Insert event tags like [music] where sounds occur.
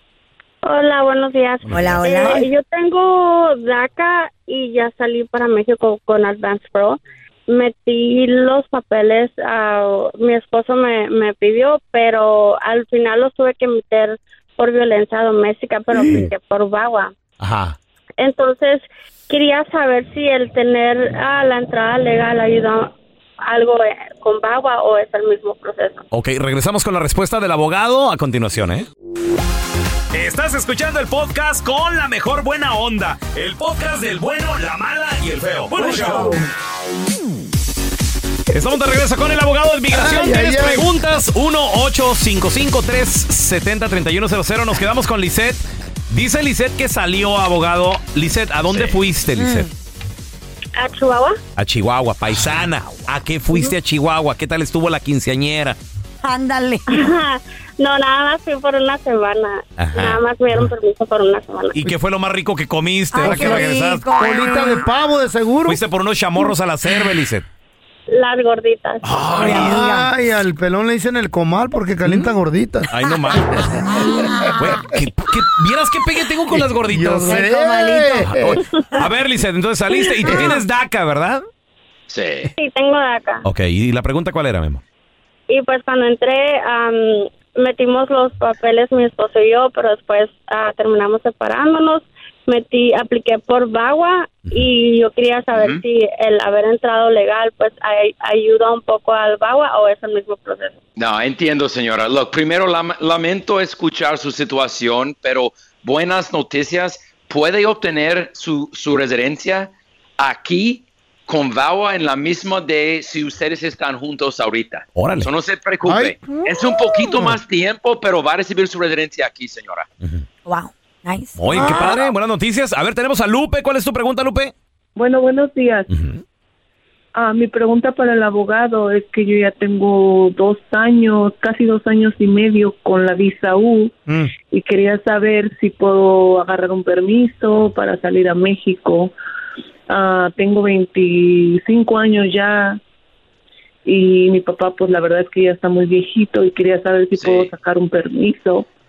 Hola, buenos días. Hola, hola. Eh, yo tengo DACA y ya salí para México con Advance Pro. Metí los papeles, ah, mi esposo me, me pidió, pero al final los tuve que meter por violencia doméstica, pero apliqué por VAWA. Ajá. Entonces, quería saber si el tener ah, la entrada legal ayuda algo eh, con VAWA o es el mismo proceso. Ok, regresamos con la respuesta del abogado a continuación, ¿eh? Estás escuchando el podcast con la mejor buena onda. El podcast del bueno, la mala y el feo. Bueno, show. Estamos de regreso con el abogado de migración. Ay, ¿Tienes ay, ay. preguntas? 1-855-370-3100. Nos quedamos con Lisette. Dice Lisette que salió abogado. Lisette, ¿a dónde fuiste, Lisette? Mm. ¿A Chihuahua? A Chihuahua, paisana. ¿A qué fuiste a Chihuahua? ¿Qué tal estuvo la quinceañera? Ándale. [laughs] No, nada más fui por una semana. Ajá. Nada más me dieron permiso por una semana. ¿Y qué fue lo más rico que comiste? Ay, ¿A qué qué regresaste? rico. Colita de pavo, de seguro. Fuiste por unos chamorros a la cerve, Lisset. Las gorditas. Ay, ay, al pelón le dicen el comal porque calienta gorditas. ¿Mm? Ay, no más. Güey, ¿qué- qué- ¿Vieras qué pegue tengo con las gorditas? Yo sé. El comalito. A ver, Lisset, entonces saliste y tú tienes DACA, ¿verdad? Sí. Sí, tengo DACA. Ok, y la pregunta cuál era, Memo. Y pues cuando entré, am, metimos los papeles mi esposo y yo, pero después ah, terminamos separándonos. Metí, apliqué por Bagua y yo quería saber Ujú. si el haber entrado legal pues ay- ayuda un poco al Bagua o es el mismo proceso. No, entiendo, señora. Look, primero, lam- lamento escuchar su situación, pero buenas noticias. Puede obtener su, su residencia aquí con VAWA en la misma de si ustedes están juntos ahorita. Órale. So, no se preocupe. es un poquito más tiempo, pero va a recibir su residencia aquí, señora. Wow, nice. Oye, Ah. qué padre, buenas noticias. A ver, tenemos a Lupe. ¿Cuál es tu pregunta, Lupe? Bueno, buenos días. Ah, mi pregunta para el abogado es que yo ya tengo dos años, casi dos años y medio con la visa U Mm. y quería saber si puedo agarrar un permiso para salir a México. Ah, tengo 25 años ya y mi papá, pues la verdad es que ya está muy viejito y quería saber si Sí. puedo sacar un permiso.